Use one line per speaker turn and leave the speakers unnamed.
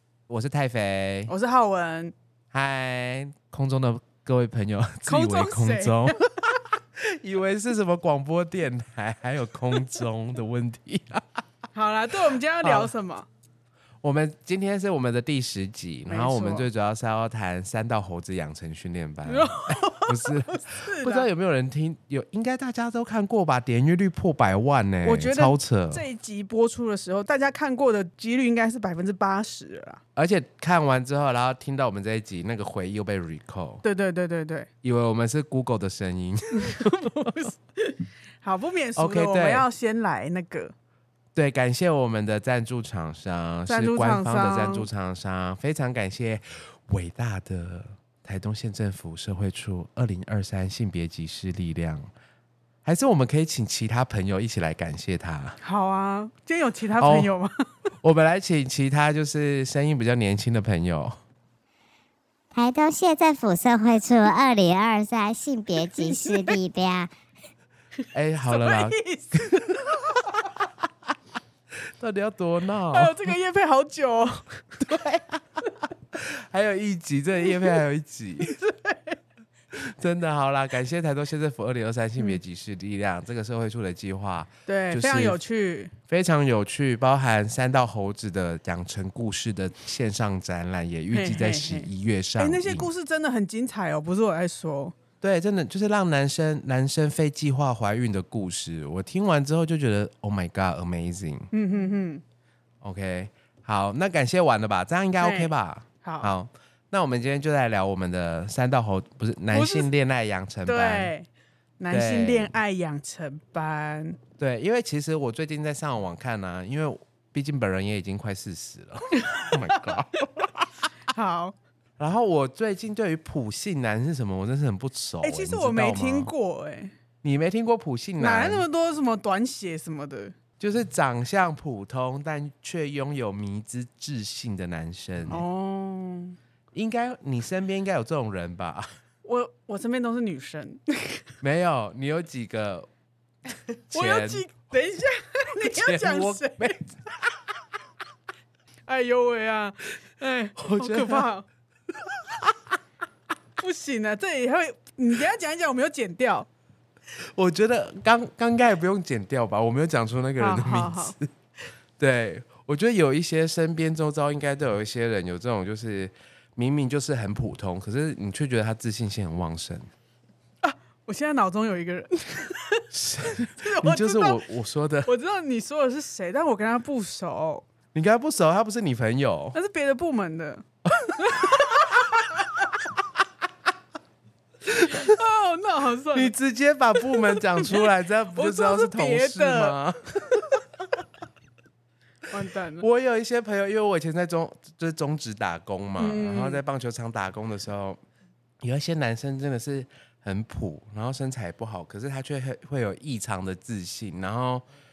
我是太肥，
我是浩文，
嗨，空中的各位朋友，自以为
空中
空
谁
中， 以为是什么广播电台，还有空中的问题。
好啦，对我们今天要聊什 么？
我们今天是我们的第十集，
没
然后我们
错
最主要是要谈三道猴子养成训练 班，
哟
不是
是
不知道
的，
有没有人听，有应该大家都看过吧？点阅率破百万呢、
我觉得
超扯，
这一集播出的时候，大家看过的几率应该是百分之八十了啦。
而且看完之后，然后听到我们这一集，那个回忆又被 recall，
对对对对对，
以为我们是 Google 的声音。
好，不免俗的
OK，对
我们要先来那个
对，感谢我们的赞助厂商，
赞
是
助
官
厂商
方的赞助厂商，非常感谢伟大的台东县政府社会处二零二三性别歧视力量。还是我们可以请其他朋友一起来感谢 他。
好啊。今天有其他朋友吗？
我们来请其他就是声音比较年轻的朋友。
台东县政府社会处二零二三性别歧视力量，
哎、好 了啦，
意思
到底要多闹？
哎呦，这个夜配好久、哦，
还有一集，这个叶片还有一 集。 真的好啦，感谢台东县政府二零二三性别歧视力量、
嗯
这个社会处的计划，
对，
就是
非常有趣。
非常有趣，包含三道猴子的养成故事的线上展览，也预计在
嘿嘿
十
嘿
一月
哎、
上映。
那些故事真的很精彩哦，不是我在说。
对，真的就是让男生男生非计划怀孕的故事，我听完之后就觉得，Oh my God，amazing。
嗯哼哼，
OK，好，那感谢完了吧？这样应该 OK
对
吧？
好，
好，那我们今天就来聊我们的三道猴，不是男性恋爱养成班。
对，男性恋爱养成班，
对，因为其实我最近在上网看呢、因为毕竟本人也已经快四十 了，Oh my god！
好。
然后我最近对于普信男是什么，我真是很不熟、
哎、
欸。
其
你
实
知
我没
道吗
听，过哎、
你没听过普信
哪来
男
那？么多什么短写什么的？
就是长相普通但却拥有迷之自信的男生。
哦，
应该你身边应该有这种人吧？
我我身边都是女生，
没有，你有几个前？
我有几？等 一下，你要
前
讲
我
谁？
没
哎呦喂啊！哎，好
我觉得
可怕 哦！不行啊，这也会，你等一下讲一讲，我们有剪掉。
我觉得刚刚该也不用剪掉吧，我没有讲出那个人的
好
名
好好
字。对，我觉得有一些身边周遭应该都有一些人有这种，就是明明就是很普通，可是你却觉得他自信心很旺盛。
我现在脑中有一个 人，
你
我
就
知
是
道
我我说的，
我知道你说的是谁，但我跟他不熟，
你跟他不熟，他不是你朋 友。
那是别的部 门的。哦，那好算了
你直接把部门讲出来，这样不就知道同事吗？
完蛋了。
我有一些朋友，因为我以前在中就是中职打工嘛，
嗯
然后在棒球场打工的时候，有一些男生真的是很普，然后身材不好，可是他却会会有异常的自信，然后